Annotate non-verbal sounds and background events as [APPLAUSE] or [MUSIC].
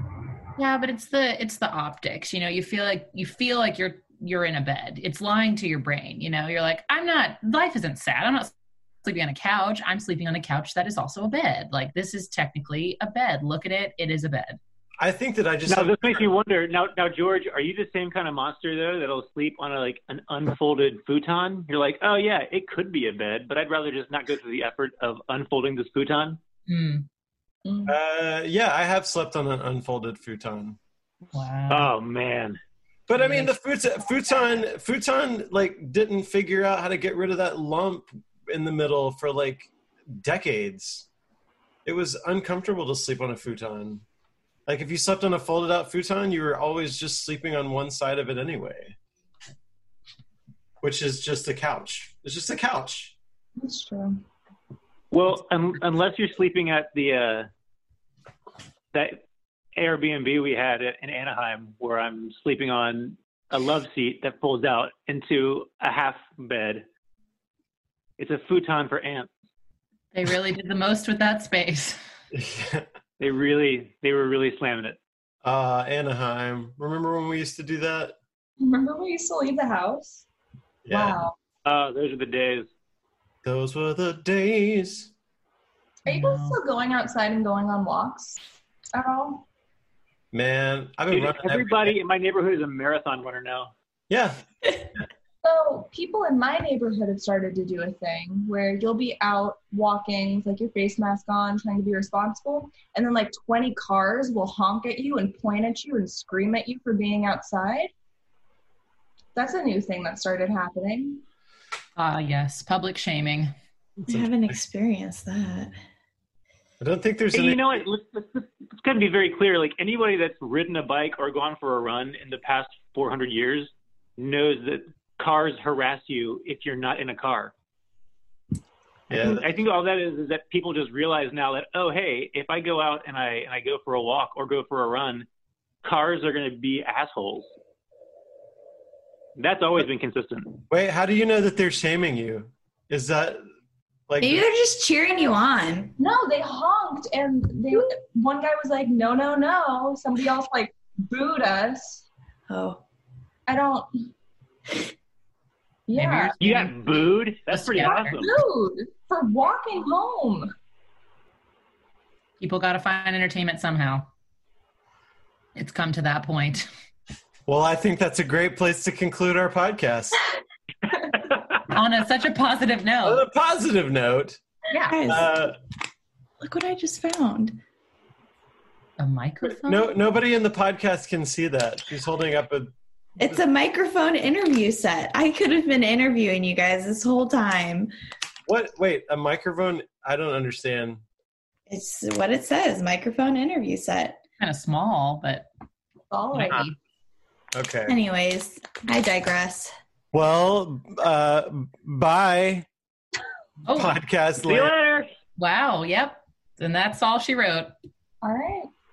Yeah, but it's the it's the optics. You know, you feel like you feel like you're you're in a bed. It's lying to your brain. You know, you're like, I'm not. Life isn't sad. I'm not sleeping on a couch. I'm sleeping on a couch that is also a bed. Like this is technically a bed. Look at it. It is a bed. I think that I just Now have- this makes me wonder. Now, now, George, are you the same kind of monster though that'll sleep on a, like an unfolded futon? You're like, oh yeah, it could be a bed, but I'd rather just not go through the effort of unfolding this futon. Hmm. Mm. Uh, yeah, I have slept on an unfolded futon. Wow. Uh. Oh man, But I mean, the futon, futon, futon, like didn't figure out how to get rid of that lump in the middle for like decades. It was uncomfortable to sleep on a futon. Like if you slept on a folded out futon, you were always just sleeping on one side of it anyway, which is just a couch. It's just a couch. [LAUGHS] That's true. Well, um, unless you're sleeping at the uh, that Airbnb we had in Anaheim, where I'm sleeping on a love seat that folds out into a half bed. It's a futon for ants. They really did the most with that space. [LAUGHS] They really, they were really slamming it. uh, Anaheim. Remember when we used to do that? Remember when we used to leave the house? Wow. Oh, those are the days. Those were the days. Are you guys No. still going outside and going on walks at all? Man, I've been Dude, running every everybody day. in my neighborhood is a marathon runner now. yeah, So people in my neighborhood have started to do a thing where you'll be out walking with like your face mask on, trying to be responsible, and then like 20 cars will honk at you and point at you and scream at you for being outside. That's a new thing that started happening. Ah, yes. Public shaming. I haven't experienced that. I don't think there's And any. you know what? Let's, let's, let's kind of be very clear. Like anybody that's ridden a bike or gone for a run in the past 400 years knows that cars harass you if you're not in a car. I [LAUGHS] yeah, think- I think all that is is that people just realize now that oh hey, if I go out and I and I go for a walk or go for a run, cars are going to be assholes. That's always been consistent. wait, how do you know that they're shaming you? Is that like? Maybe they're just cheering you on. No, they honked and they one guy was like, "No, no, no." Somebody else like booed us. Oh, I don't Maybe Yeah. you're You seeing- got booed. That's pretty Yeah. awesome. [LAUGHS] Dude, for walking home. people got to find entertainment somehow. It's come to that point. Well, I think that's a great place to conclude our podcast. On a, such a positive On note. a positive note, Yeah. guys, uh, look what I just found. A microphone. Uh, no, nobody in the podcast can see that. She's holding up a. It's a microphone interview set. I could have been interviewing you guys this whole time. What? Wait, a microphone? I don't understand. It's what it says microphone interview set. kind of small, but Oh, uh, All right. might be. [LAUGHS] Okay. Anyways, I digress. Well, uh, bye, Oh, podcast See you land. later. wow. Yep. And that's all she wrote. All right.